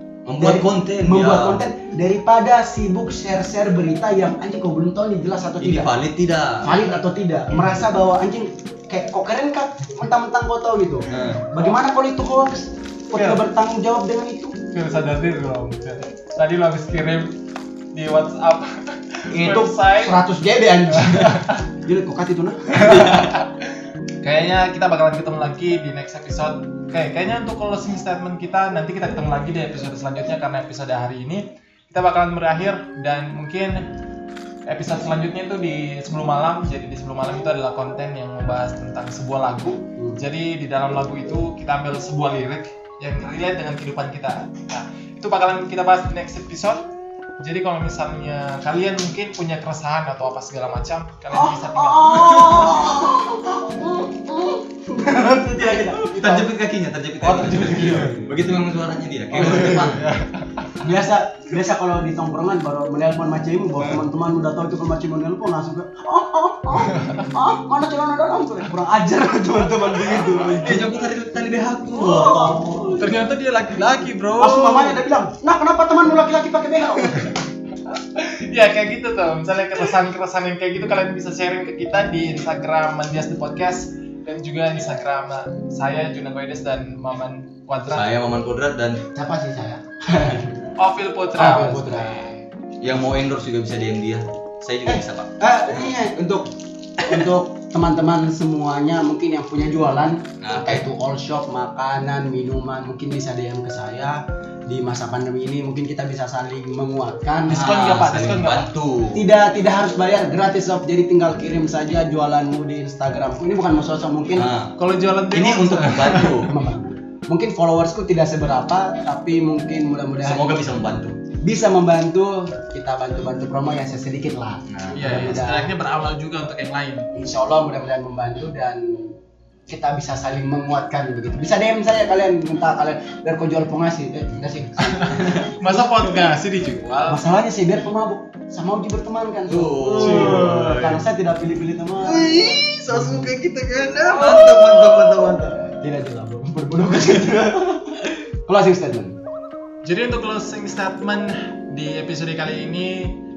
Dari- Membuat konten membuat ya. konten daripada sibuk share-share berita yang anjing kau belum tahu nih jelas atau Ini tidak valid tidak? valid atau tidak merasa bahwa anjing kayak kok keren kan mentang-mentang kau tahu gitu Nah, bagaimana kalau itu hoax kau Iya. tidak bertanggung jawab dengan itu Virus sadar diri loh. Tadi lo habis kirim di WhatsApp. itu website. 100 GB anjing jadi kok kat itu nah Kayaknya kita bakalan ketemu lagi di next episode. Oke, kayaknya untuk closing statement kita nanti kita ketemu lagi di episode selanjutnya karena episode hari ini kita bakalan berakhir dan mungkin episode selanjutnya itu di sebelum malam. Jadi di sebelum malam itu adalah konten yang membahas tentang sebuah lagu. Jadi di dalam lagu itu kita ambil sebuah lirik yang relate dengan kehidupan kita. Nah, itu bakalan kita bahas di next episode. Jadi kalau misalnya kalian mungkin punya keresahan atau apa segala macam, kalian Oh, bisa tinggal. tidak tidak terjepit kakinya, terjepit Oh, kakinya. terjepit kakinya. Begitu memang suaranya dia. Kayak Oh, orang Jepang. iya. biasa biasa kalau di tongkrongan baru menelpon macemu baru teman-teman udah tahu itu kan macemu nelpon langsung ke oh oh oh oh mana celana dalam tuh kurang ajar teman-teman begitu Eh, Joko tadi tadi BH aku. Oh. Ternyata dia laki-laki, bro. langsung mamanya udah bilang nah kenapa temanmu laki-laki pakai BH Ya kayak gitu tuh. Misalnya keresahan-keresahan yang kayak gitu kalian bisa sharing ke kita di Instagram Mandias the Podcast dan juga Instagram uh, saya Juna Koides dan Maman Quadrat. Saya Maman Kodrat dan siapa sih saya Ovil Oh, Putra. Ovil Putra. yang mau endorse juga bisa DM dia. Saya juga bisa, Pak. eh iya untuk untuk teman-teman semuanya mungkin yang punya jualan Nah, entah itu all shop makanan minuman mungkin bisa DM ke saya di masa pandemi ini mungkin kita bisa saling menguatkan Ah, Diskon nggak, Pak? Ah, saling Diskon nggak, Pak? bantu. tidak tidak harus bayar gratis sob jadi tinggal kirim saja jualanmu di Instagram ini bukan mau sosok mungkin Nah, Kalau jualan ini timun, untuk membantu. membantu. mungkin followersku tidak seberapa tapi mungkin mudah-mudahan Semoga bisa membantu. bisa membantu kita bantu-bantu promo ya sedikit lah Nah, Iya, ya, setidaknya beramal juga untuk yang lain. Insya Allah mudah-mudahan membantu dan kita bisa saling menguatkan begitu bisa DM saya kalian minta kalian biar kau jual pengasih eh, enggak sih Masa Iya. podcast sih dijual? masalahnya sih biar pemabuk sama uji berteman kan Ah. Tuh. iya. Uh, karena saya tidak pilih-pilih teman Sasuke gitu kita kan. kena mantap mantap mantap mantap. tidak jelas bro berbodoh closing statement Jadi untuk closing statement di episode kali ini